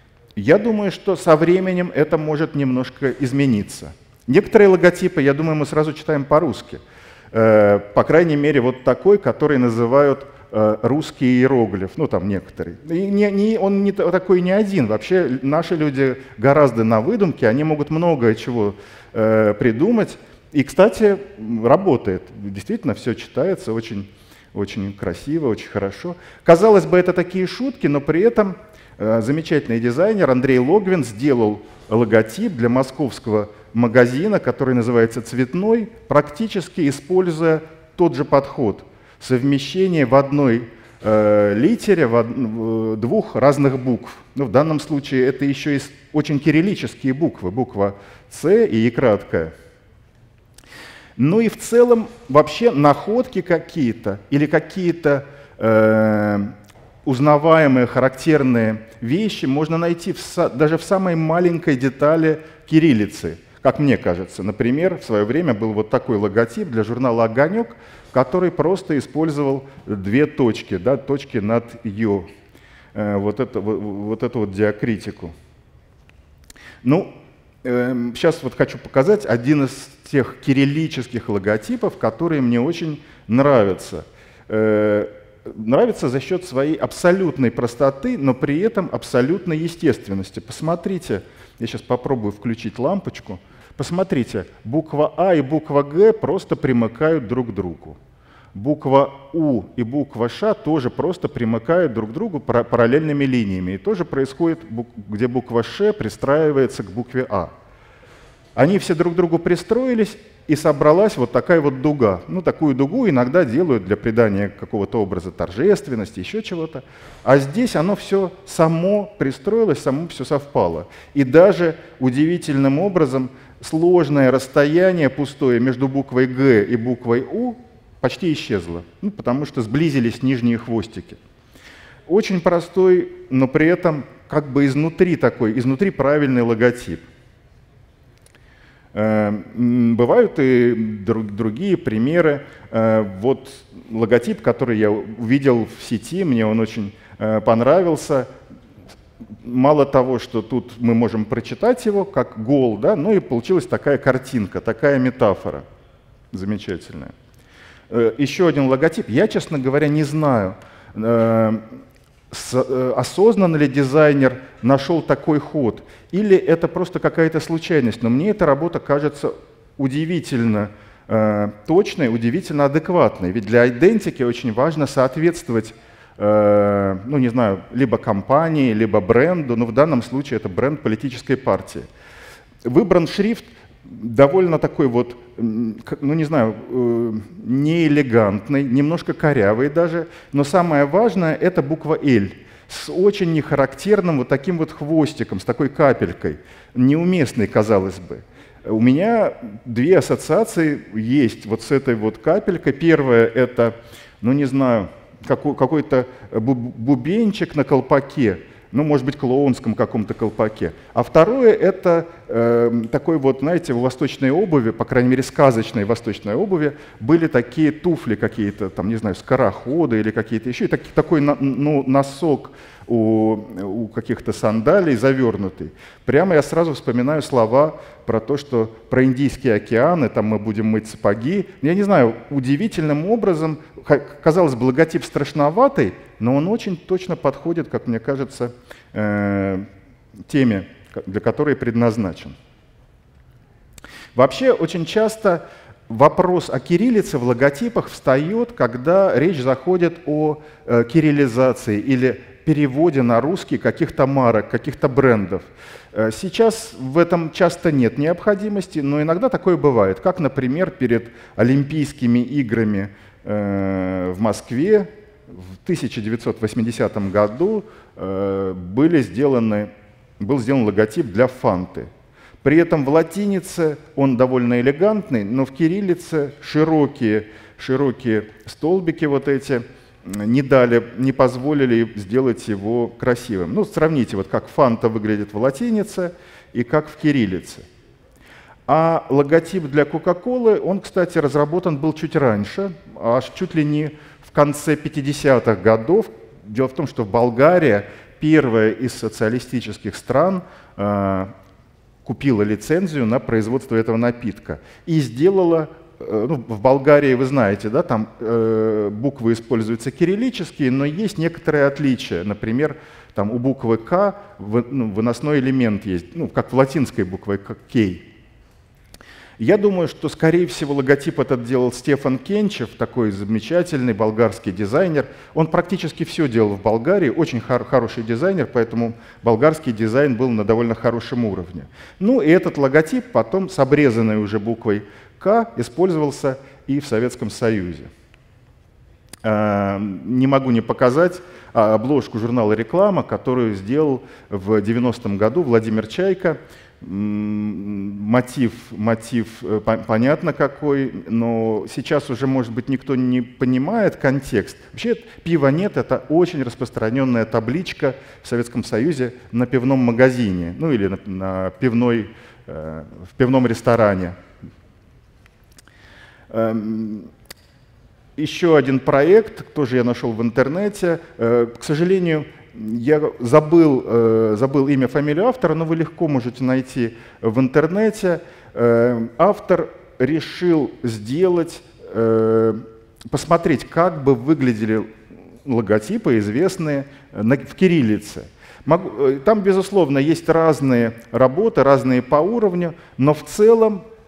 Я думаю, что со временем это может немножко измениться. Некоторые логотипы, я думаю, мы сразу читаем по-русски. Э, по крайней мере, вот такой, который называют э, русский иероглиф, ну там некоторые. И не, не, он не такой не один. Вообще наши люди гораздо на выдумке, они могут многое чего э, придумать. И, кстати, работает. Действительно, все читается очень, очень красиво, очень хорошо. Казалось бы, это такие шутки, но при этом э, замечательный дизайнер Андрей Логвин сделал логотип для московского магазина, который называется «Цветной», практически используя тот же подход. Совмещение в одной э, литере в, в двух разных букв. Ну, в данном случае это еще и очень кириллические буквы. Буква «С» и «И» краткая. Ну и в целом вообще находки какие-то или какие-то э, узнаваемые, характерные вещи можно найти в, даже в самой маленькой детали кириллицы – как мне кажется. Например, в свое время был вот такой логотип для журнала «Огонек», который просто использовал две точки, да, точки над «ё», э, вот, это, вот, вот эту вот диакритику. Ну, сейчас эм, вот хочу показать один из тех кириллических логотипов, которые мне очень нравятся. Э, нравится за счет своей абсолютной простоты, но при этом абсолютной естественности. Посмотрите, я сейчас попробую включить лампочку – Посмотрите, буква А и буква Г просто примыкают друг к другу. Буква У и буква Ш тоже просто примыкают друг к другу параллельными линиями. И тоже происходит, где буква Ш пристраивается к букве А. Они все друг к другу пристроились, и собралась вот такая вот дуга. Ну, такую дугу иногда делают для придания какого-то образа торжественности, еще чего-то. А здесь оно все само пристроилось, само все совпало. И даже удивительным образом сложное расстояние пустое между буквой Г и буквой У почти исчезло, ну, потому что сблизились нижние хвостики. Очень простой, но при этом как бы изнутри такой, изнутри правильный логотип. Э, бывают и другие примеры. Э, вот логотип, который я увидел в сети, мне он очень э, понравился. Мало того, что тут мы можем прочитать его как гол, да, ну и получилась такая картинка, такая метафора замечательная. Э, еще один логотип. Я, честно говоря, не знаю, э, э, осознанно ли дизайнер нашел такой ход, или это просто какая-то случайность, но мне эта работа кажется удивительно точной, удивительно адекватной. Ведь для идентики очень важно соответствовать ну не знаю, либо компании, либо бренду, но в данном случае это бренд политической партии. Выбран шрифт довольно такой вот, ну не знаю, э, неэлегантный, немножко корявый даже, но самое важное — это буква «Л» с очень нехарактерным вот таким вот хвостиком, с такой капелькой, неуместной, казалось бы. У меня две ассоциации есть вот с этой вот капелькой. Первая — это, ну не знаю, какой-то бубенчик на колпаке, ну, может быть, клоунском каком-то колпаке. А второе — это э, такой вот, знаете, в восточной обуви, по крайней мере, сказочной восточной обуви, были такие туфли какие-то, там, не знаю, скороходы или какие-то еще, и так, такой ну, носок у, у каких-то сандалий завернутый. Прямо я сразу вспоминаю слова про то, что про Индийские океаны, там мы будем мыть сапоги. Я не знаю, удивительным образом, казалось логотип страшноватый, но он очень точно подходит, как мне кажется, э, теме, для которой предназначен. Вообще очень часто вопрос о кириллице в логотипах встает, когда речь заходит о э, кириллизации или переводе на русский каких-то марок, каких-то брендов. Э, сейчас в этом часто нет необходимости, но иногда такое бывает, как, например, перед Олимпийскими играми э, в Москве в 1980 году э, были сделаны, был сделан логотип для Фанты. При этом в латинице он довольно элегантный, но в кириллице широкие, широкие столбики вот эти – не дали, не позволили сделать его красивым. Ну, сравните, вот как фанта выглядит в латинице и как в кириллице. А логотип для Кока-Колы, он, кстати, разработан был чуть раньше, аж чуть ли не в конце 50-х годов. Дело в том, что Болгария, первая из социалистических стран, э, купила лицензию на производство этого напитка и сделала ну, в Болгарии, вы знаете, да, там э, буквы используются кириллические, но есть некоторые отличия. Например, там у буквы К в, ну, выносной элемент есть, ну, как в латинской букве как К. Я думаю, что, скорее всего, логотип этот делал Стефан Кенчев, такой замечательный болгарский дизайнер. Он практически все делал в Болгарии, очень хор- хороший дизайнер, поэтому болгарский дизайн был на довольно хорошем уровне. Ну и этот логотип потом с обрезанной уже буквой К использовался и в Советском Союзе. А, не могу не показать обложку журнала «Реклама», которую сделал в 90-м году Владимир Чайка – мотив, мотив э, понятно какой, но сейчас уже, может быть, никто не понимает контекст. Вообще, пива нет, это очень распространенная табличка в Советском Союзе на пивном магазине, ну или на, на пивной, э, в пивном ресторане. Эм, еще один проект, тоже я нашел в интернете. Э, к сожалению, я забыл, э, забыл имя, фамилию автора, но вы легко можете найти в интернете. Э, автор решил сделать, э, посмотреть, как бы выглядели логотипы, известные в кириллице. Там, безусловно, есть разные работы, разные по уровню, но в целом